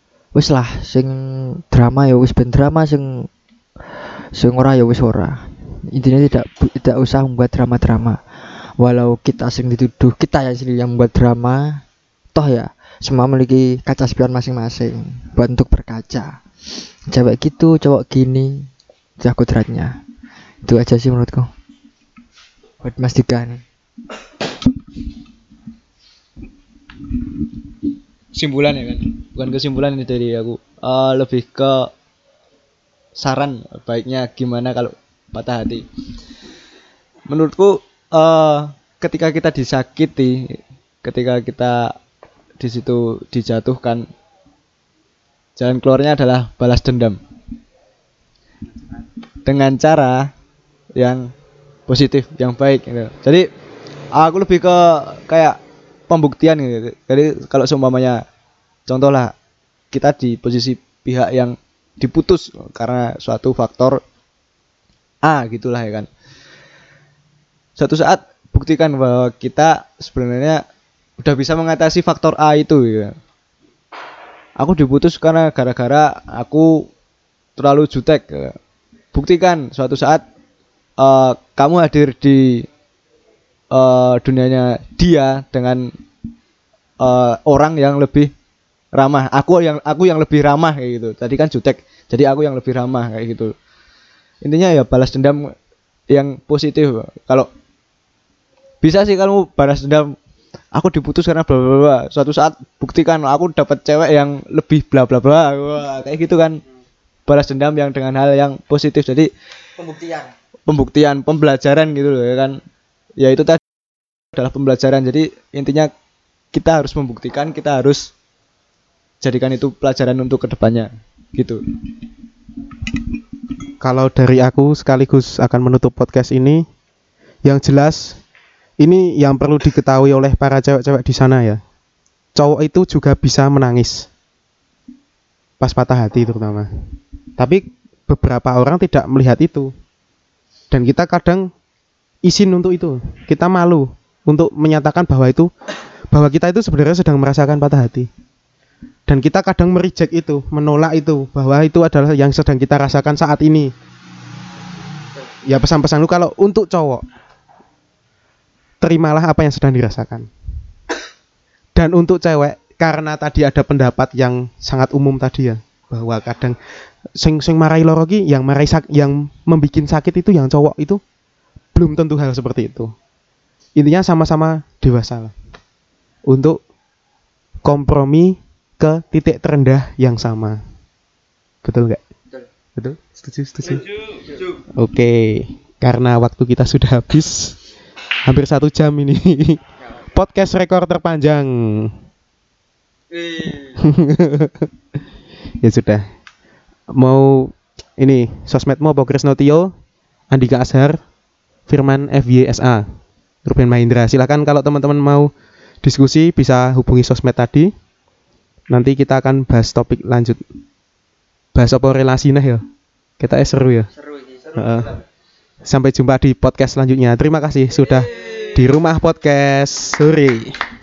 Wis lah sing drama ya wis ben drama sing sing ya wis intinya tidak tidak usah membuat drama-drama. Walau kita sering dituduh kita ya sendiri yang membuat drama toh ya semua memiliki kaca spion masing-masing buat untuk berkaca. Cewek gitu cowok gini itu kodratnya itu aja sih menurutku. Buat Mas kesimpulan ya kan? Bukan kesimpulan ini dari aku. Eh, lebih ke saran baiknya gimana kalau patah hati. Menurutku eh ketika kita disakiti ketika kita di situ dijatuhkan jalan keluarnya adalah balas dendam. Dengan cara yang positif yang baik gitu. jadi aku lebih ke kayak pembuktian gitu. Jadi kalau seumpamanya contoh lah kita di posisi pihak yang diputus karena suatu faktor A gitulah ya kan suatu saat buktikan bahwa kita sebenarnya udah bisa mengatasi faktor A itu ya aku diputus karena gara-gara aku terlalu jutek ya. buktikan suatu saat eh, kamu hadir di eh, dunianya dia dengan eh, orang yang lebih ramah. Aku yang aku yang lebih ramah kayak gitu. Tadi kan jutek. Jadi aku yang lebih ramah kayak gitu. Intinya ya balas dendam yang positif kalau bisa sih kamu balas dendam aku diputus karena bla bla bla. Suatu saat buktikan aku dapat cewek yang lebih bla bla bla. Wah, kayak gitu kan. Balas dendam yang dengan hal yang positif. Jadi pembuktian. pembuktian pembelajaran gitu loh ya kan. Ya itu tadi adalah pembelajaran. Jadi intinya kita harus membuktikan kita harus jadikan itu pelajaran untuk ke depannya gitu Kalau dari aku sekaligus akan menutup podcast ini, yang jelas ini yang perlu diketahui oleh para cewek-cewek di sana ya. Cowok itu juga bisa menangis pas patah hati terutama. Tapi beberapa orang tidak melihat itu. Dan kita kadang izin untuk itu. Kita malu untuk menyatakan bahwa itu bahwa kita itu sebenarnya sedang merasakan patah hati. Dan kita kadang merijek itu, menolak itu bahwa itu adalah yang sedang kita rasakan saat ini. Ya pesan-pesan lu kalau untuk cowok terimalah apa yang sedang dirasakan. Dan untuk cewek karena tadi ada pendapat yang sangat umum tadi ya bahwa kadang sing sing marahi loro ki yang marahi sak yang membikin sakit itu yang cowok itu belum tentu hal seperti itu. Intinya sama-sama dewasa lah. Untuk kompromi ke titik terendah yang sama. Betul nggak? Betul. Setuju, setuju. Oke, karena waktu kita sudah habis, hampir satu jam ini. Podcast rekor terpanjang. ya sudah. Mau ini sosmedmu apa Krisno Tio, Andika Azhar, Firman FYSA, Ruben Mahindra. Silakan kalau teman-teman mau diskusi bisa hubungi sosmed tadi. Nanti kita akan bahas topik lanjut. Bahas apa relasi nah ya. Kita eh seru ya. seru ini seru Heeh. Sampai jumpa di podcast selanjutnya. Terima kasih sudah di rumah podcast sore.